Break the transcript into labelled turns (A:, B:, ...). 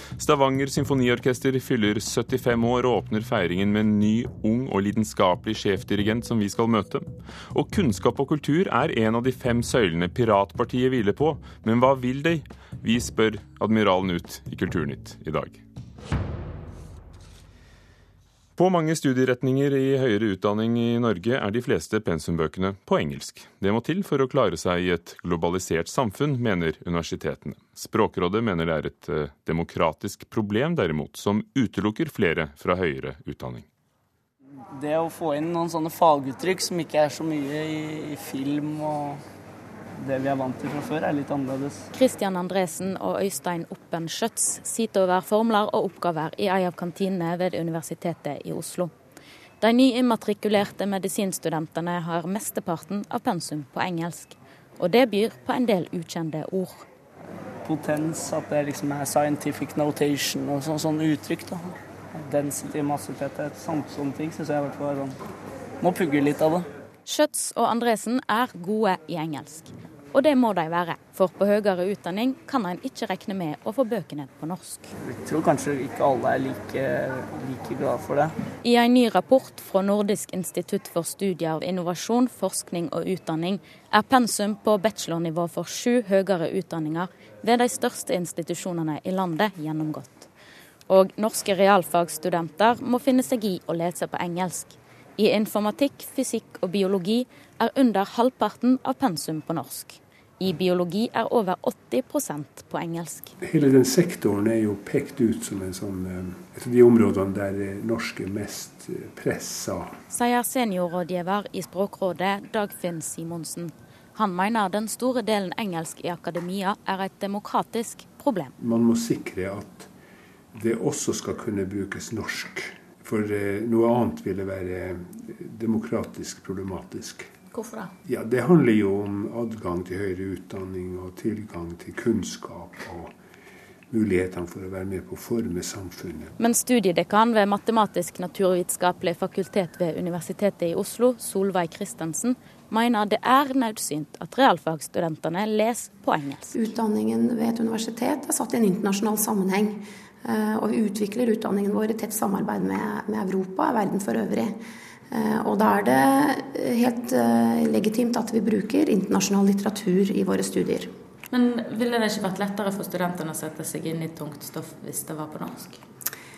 A: Stavanger symfoniorkester fyller 75 år og åpner feiringen med en ny, ung og lidenskapelig sjefdirigent som vi skal møte. Og kunnskap og kultur er en av de fem søylene piratpartiet hviler på. Men hva vil de? Vi spør admiralen ut i Kulturnytt i dag. På mange studieretninger i høyere utdanning i Norge er de fleste pensumbøkene på engelsk. Det må til for å klare seg i et globalisert samfunn, mener universitetene. Språkrådet mener det er et eh, demokratisk problem, derimot, som utelukker flere fra høyere utdanning.
B: Det å få inn noen sånne faguttrykk som ikke er så mye i, film og det vi er vant til fra før, er litt annerledes.
C: Kristian Andresen og Øystein Oppen Schjøtz sitter over formler og oppgaver i ei av kantinene ved Universitetet i Oslo. De nyimmatrikulerte medisinstudentene har mesteparten av pensum på engelsk, og det byr på en del ukjente ord.
B: Potens, at det liksom er scientific notation og sånne, sånn uttrykk. da. Density, massetetthet, sånne, sånne ting syns jeg i hvert fall er sånn Må pugge litt av det.
C: Schjøtz og Andresen er gode i engelsk. Og det må de være, for på høyere utdanning kan en ikke regne med å få bøkene på norsk.
B: Jeg tror kanskje ikke alle er like, like glade for det.
C: I en ny rapport fra Nordisk institutt for studier av innovasjon, forskning og utdanning er pensum på bachelornivå for sju høyere utdanninger ved de største institusjonene i landet gjennomgått. Og norske realfagsstudenter må finne seg i å lese på engelsk. I informatikk, fysikk og biologi er under halvparten av pensum på norsk. I biologi er over 80% på engelsk.
D: Hele den sektoren er jo pekt ut som en sånn, eh, et av de områdene der norsk er mest eh, pressa.
C: Sier seniorrådgiver i Språkrådet Dagfinn Simonsen. Han mener den store delen engelsk i akademia er et demokratisk problem.
D: Man må sikre at det også skal kunne brukes norsk. For eh, noe annet ville være demokratisk problematisk.
C: Hvorfor det?
D: Ja, Det handler jo om adgang til høyere utdanning og tilgang til kunnskap. og mulighetene for å være med på å forme samfunnet.
C: Men studiedekan ved Matematisk-naturvitenskapelig fakultet ved Universitetet i Oslo, Solveig Christensen, mener det er nødsynt at realfagsstudentene leser på engelsk.
E: Utdanningen ved et universitet er satt i en internasjonal sammenheng. Eh, og vi utvikler utdanningen vår i tett samarbeid med, med Europa og verden for øvrig. Eh, og da er det helt eh, legitimt at vi bruker internasjonal litteratur i våre studier.
C: Men ville det ikke vært lettere for studentene å sette seg inn i tungt stoff hvis det var på norsk?